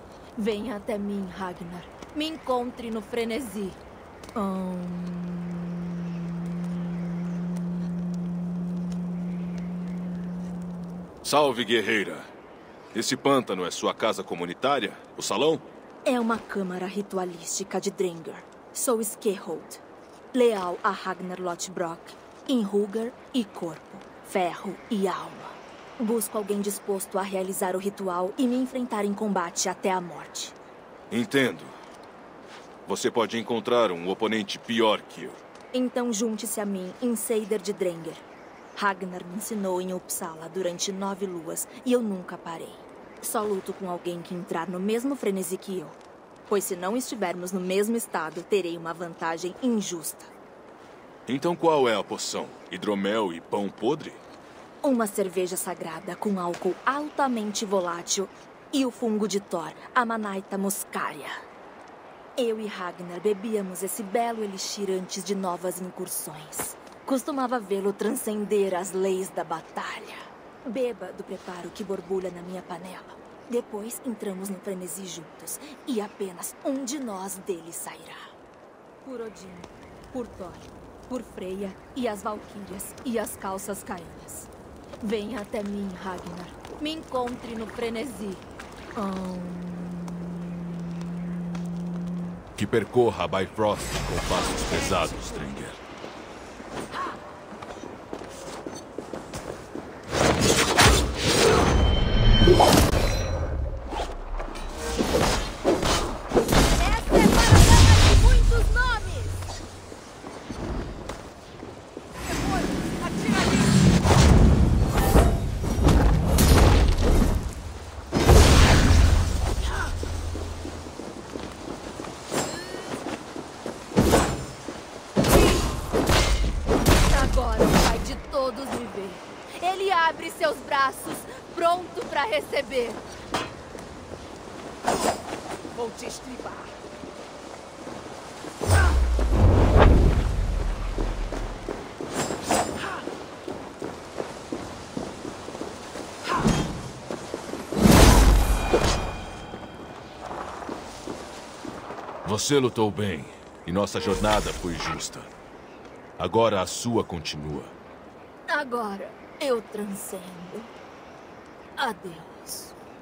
Venha até mim, Ragnar. Me encontre no frenesi. Salve, guerreira. Esse pântano é sua casa comunitária? O salão? É uma câmara ritualística de Drengar. Sou Skehold, leal a Ragnar Lothbrok, em rugar e corpo, ferro e alma. Busco alguém disposto a realizar o ritual e me enfrentar em combate até a morte. Entendo. Você pode encontrar um oponente pior que eu. Então junte-se a mim em Seider de Drengar. Ragnar me ensinou em Uppsala durante nove luas e eu nunca parei. Só luto com alguém que entrar no mesmo frenesi que eu. Pois se não estivermos no mesmo estado, terei uma vantagem injusta. Então qual é a poção? Hidromel e pão podre? Uma cerveja sagrada com álcool altamente volátil e o fungo de Thor, a Manaita muscaria. Eu e Ragnar bebíamos esse belo elixir antes de novas incursões. Costumava vê-lo transcender as leis da batalha. Beba do preparo que borbulha na minha panela. Depois entramos no frenesi juntos e apenas um de nós dele sairá. Por Odin, por Thor, por Freya e as Valquírias e as calças caídas. Venha até mim, Ragnar. Me encontre no frenesi. Que percorra a Bifrost com passos pesados, Dringer. Agora o pai de todos vê. Ele abre seus braços, pronto para receber. Vou te estribar! Você lutou bem e nossa jornada foi justa. Agora a sua continua. Agora eu transcendo. Adeus.